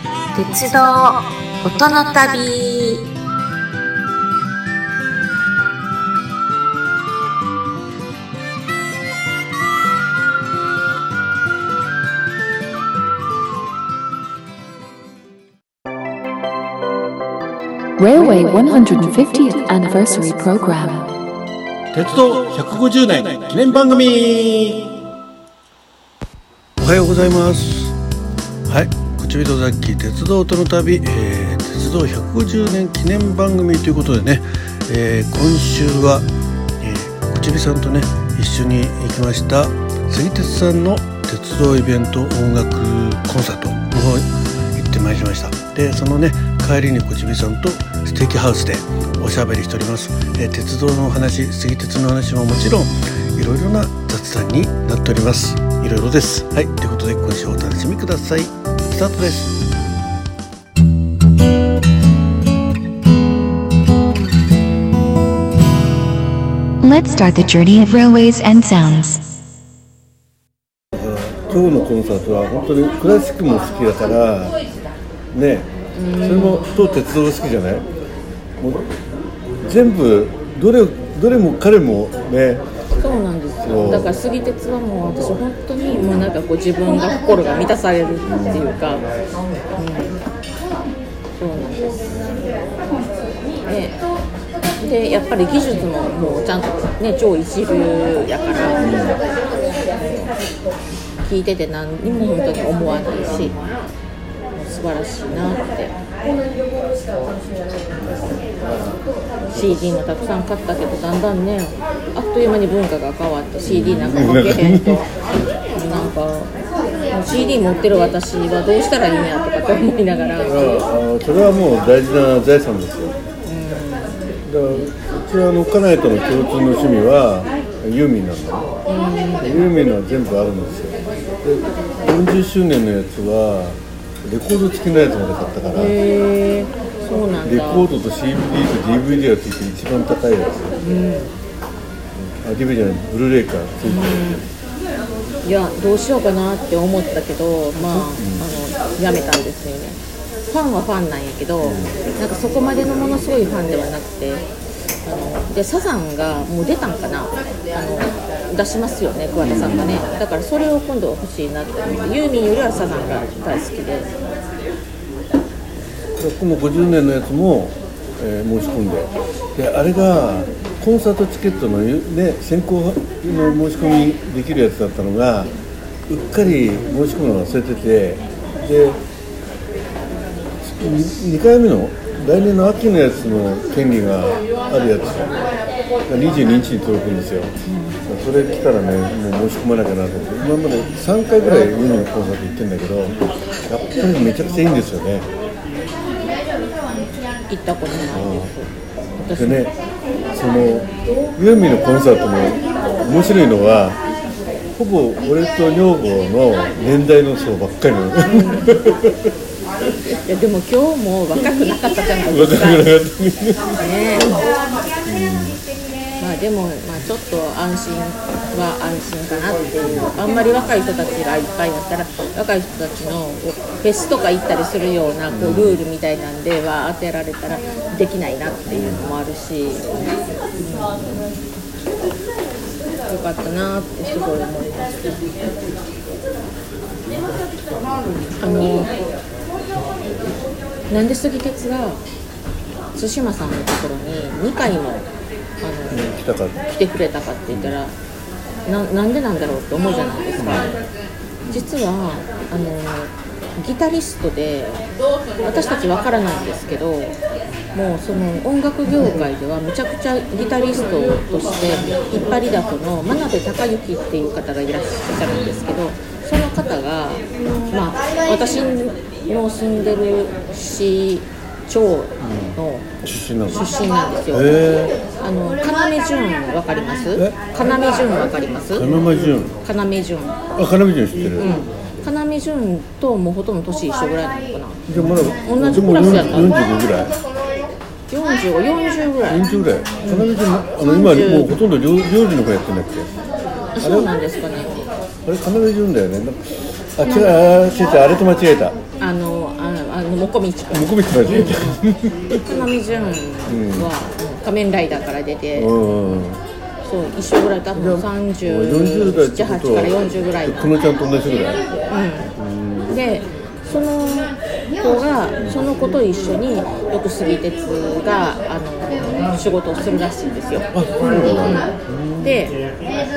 鉄道音の旅。鉄道150年記念番組。おはようございます。はいこちびとザッキー鉄道との旅、えー、鉄道150年記念番組ということでね、えー、今週は、えー、こちびさんとね一緒に行きました杉鉄さんの鉄道イベント音楽コンサートの方行ってまいりましたでそのね帰りにこちびさんとステーキハウスでおしゃべりしております、えー、鉄道の話杉鉄の話ももちろんいろいろな雑談になっております。いろいろです。はい。ということで今週お楽しみください。スタートです。Let's start the journey of railways and sounds. 今日のコンサートは本当にクラシックも好きだからね。それもと鉄道が好きじゃない？もう全部どれどれも彼もねそうなんですよ。だから杉鉄はもう私本当にもうなんかこう自分が心が満たされるっていうか、うん、そうなんです。ねでやっぱり技術ももうちゃんとね超一流やから、うん、聞いてて何にも本当に思わないし。素晴らしいなって。CD もたくさん買ったけどだんだんねあっという間に文化が変わって CD なんかかけへんと。なんか CD 持ってる私はどうしたらいいんやとかって思いながら。それはもう大事な財産ですよ、うん、だからうちはあの家内との共通の趣味はユーミンなんだよ、うん、ユーミンは全部あるんですよ。で40周年のやつはレコード付きのやつまで買ったからへそうなんレコードと CD と DVD がついて一番高いやつ、うん、あ DVD じゃないブルーレイか。ついてる、うん、いやどうしようかなって思ったけどまあ,、あのやめたんですよね。ファンはファンなんやけど、なんかそこまでのものすごいファンではなくてあのでサザンがもう出たんかな。あの出しますよね桑田さんがね。だからそれを今度欲しいなってユーミンよりはサザンが大好きで。この50年のやつも、えー、申し込んで。であれがコンサートチケットの、ね、先行の申し込みできるやつだったのがうっかり申し込むの忘れててで2回目の来年の秋のやつの権利があるやつが22日に届くんですよ、それ来たらねもう申し込まなきゃなと思って。今まで3回ぐらいユニのコンサート行ってんだけどやっぱりめちゃくちゃいいんですよね。行ったことないでねそのユーミンのコンサートも面白いのはほぼ俺と女房の年代の層ばっかりなの。いやでも今日も若くなかったじゃないですか。ね、うん、まあでもまあちょっと安心は安心かなっていうあんまり若い人たちがいっぱいだったら若い人たちのフェスとか行ったりするようなこうルールみたいなんでは当てられたらできないなっていうのもあるし、うん、よかったなってすごい思います。あのなんで杉鉄が対馬さんのところに2回もあの、来てくれたかって言ったらななんでなんだろうって思うじゃないですか。実はあのギタリストで私たちわからないんですけどもうその音楽業界ではむちゃくちゃギタリストとして引っ張りだこの真鍋孝之っていう方がいらっしゃるんですけどその方が、まあ、私の住んでる市町の出身なんですよ。あの要潤わかります？要潤わかります？要潤。要潤。あ要潤知ってる。うん要潤ともうほとんど年一緒ぐらいなのかな。じゃまだ同じクラスやったの。45ぐらい？45、40ぐらい。40ぐらい。要潤あの今もうほとんど領領事の子やってんだっけ？あそうなんですかねあれ？必ずいるんだよねあ違うあ違う違うあれと間違えたあのもこみちくん向こう見て間違え要潤は、うん仮面ライダーから出て、そう一緒ぐらい多分40代ってこと37から40ぐらい久野ちゃんと同じぐらい？うん、でその子がその子と一緒によく杉鉄があの仕事をするらしいんですよ。で